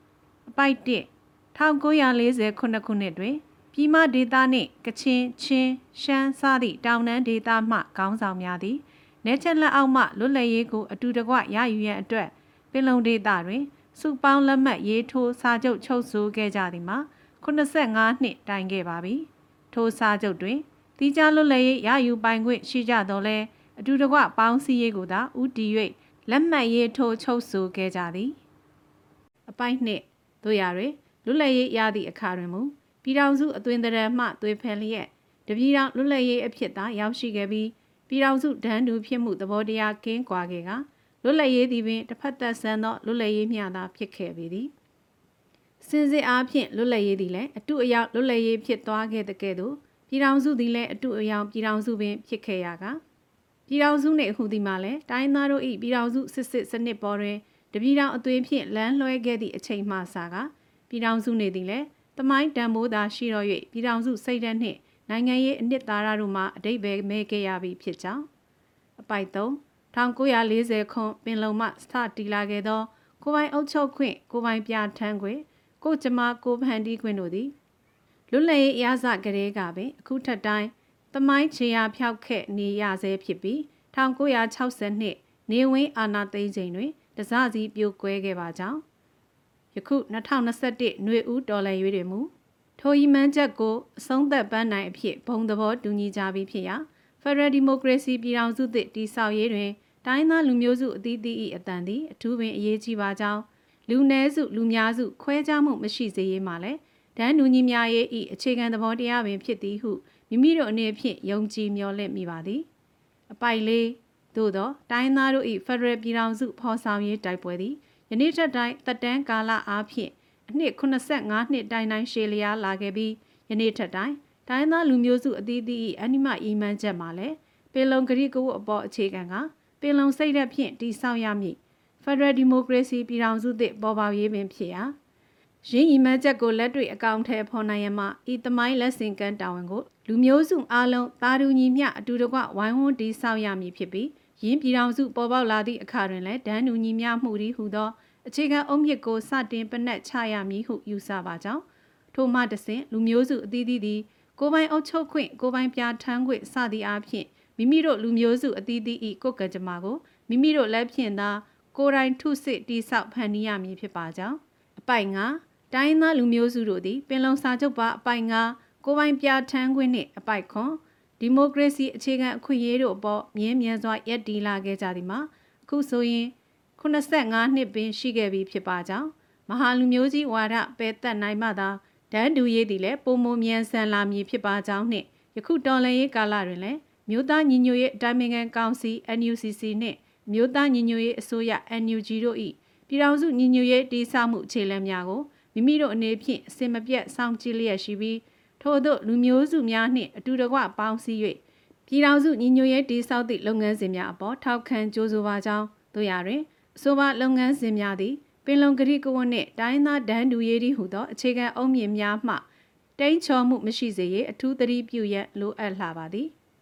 အပိုက်1 1940ခုနှစ်တွင်ပြည်မဒေသနှင့်ကချင်ချင်းရှမ်းစသည့်တောင်တန်းဒေသမှခေါင်းဆောင်များသည်နေချက်လက်အောက်မှလွတ်လပ်ရေးကိုအတူတကွရယူရန်အတွက်ပင်လုံဒေသတွင် စုပေါင်းလက်မှတ်ရေးထိုးစာချုပ်ချုပ်ဆိုခဲ့ကြသည်မှာ85နှစ်တိုင်ခဲ့ပါပြီထိုစာချုပ်တွင်တီးခြားလွတ်လပ်ရေးရယူပိုင်ခွင့်ရှိကြတော့လဲအတူတကွပေါင်းစည်းရေးကိုသာဥတီ၍လက်မှတ်ရေးထိုးချုပ်ဆိုခဲ့ကြသည်အပိုင်းနှစ်တို့ရတွင်လွတ်လပ်ရေးရသည့်အခါတွင်မူပြည်ထောင်စုအသွင်သဏ္ဍာန်မှသွေးဖန်လျက်တပြည်တော်လွတ်လပ်ရေးအဖြစ်သာရောက်ရှိခဲ့ပြီးပြည်ထောင်စုဒန်းတူဖြစ်မှုသဘောတရားကင်းကွာခဲ့က လွတ်လပ်ရေးသည်ပင်တစ်ဖက်သက်ဆန်သောလွတ်လပ်ရေးမျှသာဖြစ်ခဲ့ပေသည်စင်စစ်အားဖြင့်လွတ်လပ်ရေးသည်လည်းအတုအယောင်လွတ်လပ်ရေးဖြစ်သွားခဲ့တဲ့ကဲ့သို့ပြည်ထောင်စုသည်လည်းအတုအယောင်ပြည်ထောင်စုပင်ဖြစ်ခဲ့ရကပြည်ထောင်စုနှင့်အခုဒီမှာလည်းတိုင်းသားတို့၏ပြည်ထောင်စုစစ်စစ်စနစ်ပေါ်တွင်တပြည်ထောင်အသွင်ဖြင့်လမ်းလွှဲခဲ့သည့်အချိန်မှစကပြည်ထောင်စုနေသည်လည်းတမိုင်းတန်ဖိုးသာရှိတော့၍ပြည်ထောင်စုစိတ်ဓာတ်နှင့်နိုင်ငံရေးအနှစ်သာရတို့မှအတိတ်ပဲမဲခဲ့ရပြီဖြစ်ကြောင်းအပိုက်3 1940ခုပင်လုံမှစတီလာခဲ့သော ကိုပိုင်အုပ်ချုပ်ခွင့်ကိုပိုင်ပြထန်းခွင့်ကိုကျမကိုဖန်တီးခွင့်တို့သည်လွတ်လပ်ရေးရစကလေးကပင်အခုထက်တိုင်းတမိုင်းချေရဖျောက်ခဲ့နေရဆဲဖြစ်ပြီး1960နှစ်နေဝင်းအာနာသိန်းချိန်တွင်တစစီပြိုကွဲခဲ့ပါကြောင်းယခု2021ຫນွေဦးတော်လှန်ရေးတွေမူထိုဤမှန်းချက်ကိုအဆုံးသက်ပန်းနိုင်အဖြစ်ဘုံသဘောတူညီကြပြီးဖြစ်ရာဖက်ဒရယ်ဒီမိုကရေစီပြည်ထောင်စုသစ်တည်ဆောက်ရေးတွင် တိုင်းသားလူမျိုးစုအသီးသီး၏အတန်သည်အထူးပင်အရေးကြီးပါကြောင်းလူနည်းစုလူများစုခွဲခြားမှုမရှိစေရေးမှာလည်းဒန်းလူကြီးများရဲ့ဤအခြေခံသဘောတရားပင်ဖြစ်သည်ဟုမိမိတို့အနေဖြင့်ယုံကြည်မျှော်လင့်မိပါသည်အပိုက်လေးသို့သောတိုင်းသားတို့၏ဖက်ဒရယ်ပြည်ထောင်စုဖော်ဆောင်ရေးတိုက်ပွဲသည်ယနေ့ထက်တိုင်းတက်တန်းကာလအားဖြင့်အနှစ်85နှစ်တိုင်တိုင်ရှည်လျားလာခဲ့ပြီးယနေ့ထက်တိုင်းတိုင်းသားလူမျိုးစုအသီးသီး၏အနိမအီမန်ချက်မှာလည်းပင်လုံဂရိကဝတ်အပေါ်အခြေခံက ပင်လုံစိတ်ဓာတ်ဖြင့်တည်ဆောက်ရမည်ဖက်ဒရယ်ဒီမိုကရေစီပြည်ထောင်စုသစ်ပေါ်ပေါက်ရေးပင်ဖြစ်ရာရင်းဤမှန်းချက်ကိုလက်တွေ့အကောင့်ထဲဖော်နိုင်ရမှဤသမိုင်းလက်ဆင့်ကမ်းတာဝန်ကိုလူမျိုးစုအားလုံးသာတူညီမျှအတူတကွဝိုင်းဝန်းတည်ဆောက်ရမည်ဖြစ်ပြီးရင်းပြည်ထောင်စုပေါ်ပေါက်လာသည့်အခါတွင်လည်းဒန်းတူညီမျှမှုသည်ဟူသောအခြေခံအုံမြစ်ကိုစတင်ပနက်ချရမည်ဟုယူဆပါကြောင်းထို့မှတဆင့်လူမျိုးစုအသီးသီးသည်ကိုပိုင်အုပ်ချုပ်ခွင့်ကိုပိုင်ပြဋ္ဌာန်းခွင့်စသည့်အားဖြင့် မိမိတို့လူမျိုးစုအသီးသီး၏ကိုယ်ကကြမ္မာကိုမိမိတို့လက်ဖြင့်သာကိုယ်တိုင်ထုစစ်တိဆောက်ဖန်တီးရမည်ဖြစ်ပါကြောင်းအပိုင်ငါတိုင်းသားလူမျိုးစုတို့သည်ပင်လုံစာချုပ်ပါအပိုင်ငါကိုပိုင်ပြဋ္ဌာန်းခွင့်နှင့်အပိုက်ခွန်ဒီမိုကရေစီအခြေခံအခွင့်အရေးတို့အပေါ်မြင်းမြန်စွာရပ်တည်လာခဲ့ကြသည်မှာအခုဆိုရင်85နှစ်ပင်ရှိခဲ့ပြီဖြစ်ပါကြောင်းမဟာလူမျိုးကြီးဝါဒပယ်သက်နိုင်မှသာဒန်းတူရေးသည်လည်းပုံမမြန်ဆန်လာမည်ဖြစ်ပါကြောင်းနှင့်ယခုတော်လှန်ရေးကာလတွင်လည်း မြို့သားညီညွတ်ရေးအတိုင်းအမြံကောင်စီ NUCC နှင့်မြို့သားညီညွတ်ရေးအစိုးရ NUG တို့၏ပြည်ထောင်စုညီညွတ်ရေးတည်ဆောက်မှုအခြေလှမ်းများကိုမိမိတို့အနေဖြင့်အစင်မပြတ်စောင့်ကြည့်လျက်ရှိပြီးထို့သောလူမျိုးစုများနှင့်အတူတကွပေါင်းစည်း၍ပြည်ထောင်စုညီညွတ်ရေးတည်ဆောက်သည့်လုပ်ငန်းစဉ်များအပေါ်ထောက်ခံကြိုးဆိုပါကြောင်းတို့ရတွင်အဆိုပါလုပ်ငန်းစဉ်များသည်ပင်လုံကတိကဝတ်နှင့်တိုင်းသားဒန်းတူရေးသည်ဟုသောအခြေခံအုံမြင့်များမှတိန့်ချော်မှုမရှိစေရအထူးသတိပြုရန်လိုအပ်လာပါသည်